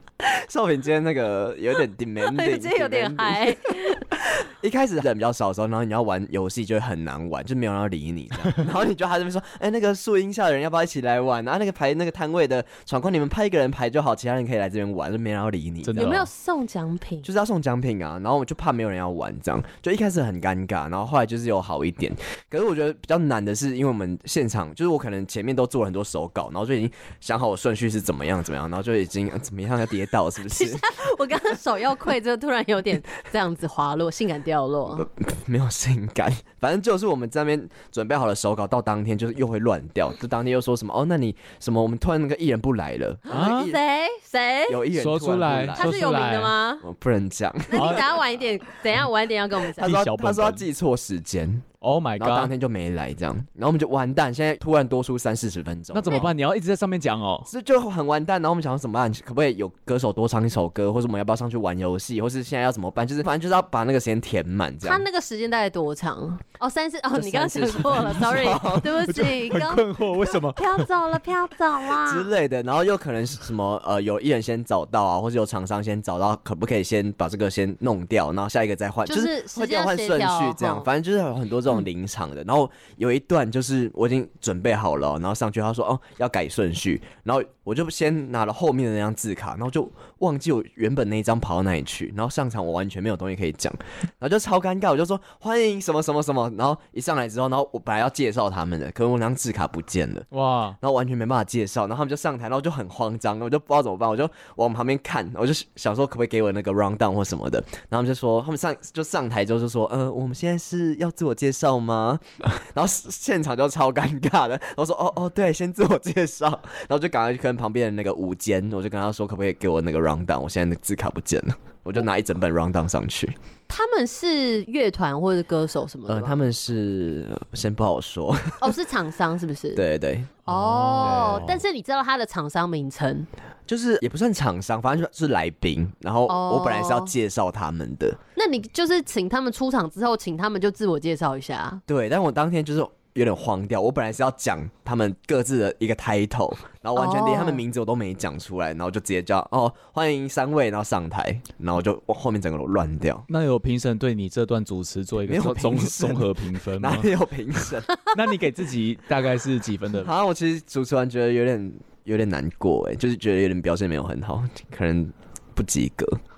少平今天那个有 点 demanding，哎这有点 demanding 嗨。一开始人比较少的时候，然后你要玩游戏就会很难玩，就没有人要理你这样。 然后你就还在那边说，哎、那个树荫下的人要不要一起来玩？啊然后那个排那个摊位的闯关，你们派一个人排就好，其他人可以来这边玩，就没人要理你。真的有哦没有送奖品？就是要送奖品啊，然后我就怕没有人要玩，这样就一开始很尴尬，然后后来就是有好一点。可是我觉得比较难的是，因为我们现场就是我可能前面都做了很多手稿，然后就已经想好我顺序是怎么样怎么样，然后就已经、呃怎么样要跌倒是不是？我刚刚手要跪着，突然有点这样子滑落，性感掉 落。没有性感，反正就是我们在那边准备好了手稿，到当天就是又会乱掉，就当天又说什么哦，那你什么我们突然那个艺人不来了，哦啊艺人谁谁？呃有艺人说突然出不来来他是有名的吗？我不能讲， 那你等啊下晚一点，等下晚一点要跟我们讲他。说他小本本他说他记错时间， Oh my 然后当 god，天就没来这样，然后我们就完蛋，现在突然多出三四十分钟，那怎么 办？你要一直在上面讲哦。这就很完蛋。然后我们想要怎么办？可不可以有歌手多唱一首歌，或者我们要不要上去玩游戏，或是现在要怎么办？就是反正就是要把那个时间填满这他样。那个时间大概多长？哦，三十哦，就你刚刚30讲过了，sorry，对 不起，很刚困惑，为什么？飘走了，飘走啦之类的，然后又可能是什么呃，有艺人先找到啊，或者有厂商先找到，可不可以先把这个先弄掉，然后下一个再换，就就是是时会间调要换协顺调嗯序哦这样，反正就是有很多这种临场的。然后有一段就是我已经准备好了，然后上去他说哦要改顺序，然后我就先拿了后面的那张字卡，然后就忘记我原本那一张跑到哪里去，然后上场我完全没有东西可以讲，然后就超尴尬，我就说欢迎什么什么什么，然后一上来之后，然后我本来要介绍他们的，可是我那张字卡不见了。哇，然后完全没办法介绍，然后他们就上台，然后就很慌张，我就不知道怎么办，我就往旁边看，我就想说可不可以给我那个 round down 或什么的，然后他们就说他们上就上台之后就说，呃，我们现在是要自我介绍吗？ 然后现场就超尴尬的，我说哦哦对，先自我介绍，然后就赶快去跟旁边的那个午间，我就跟他说可不可以给我那个 round down，我现在的字卡不见了。我就拿一整本 round down 上去，他们是乐团或者歌手什么的呃，吗？他们是呃先不好说， 哦，是厂商是不是？。对对，哦对，但是你知道他的厂商名称，就是也不算厂商，反正就是来宾。然后哦我本来是要介绍他们的，那你就是请他们出场之后，请他们就自我介绍一下。对，但我当天就是有点慌掉。我本来是要讲他们各自的一个 title，然后完全连他们名字我都没讲出来，然后就直接叫哦欢迎三位，然后上台，然后就哇后面整个都乱掉。那有评审对你这段主持做一没个有综综评审综合评分吗哪？里有评审？ 那你给自己大概是几分 的好、像我欸其实主持完觉得有点有点难过，哎，就是觉得有点表现没有很好，可能不及格，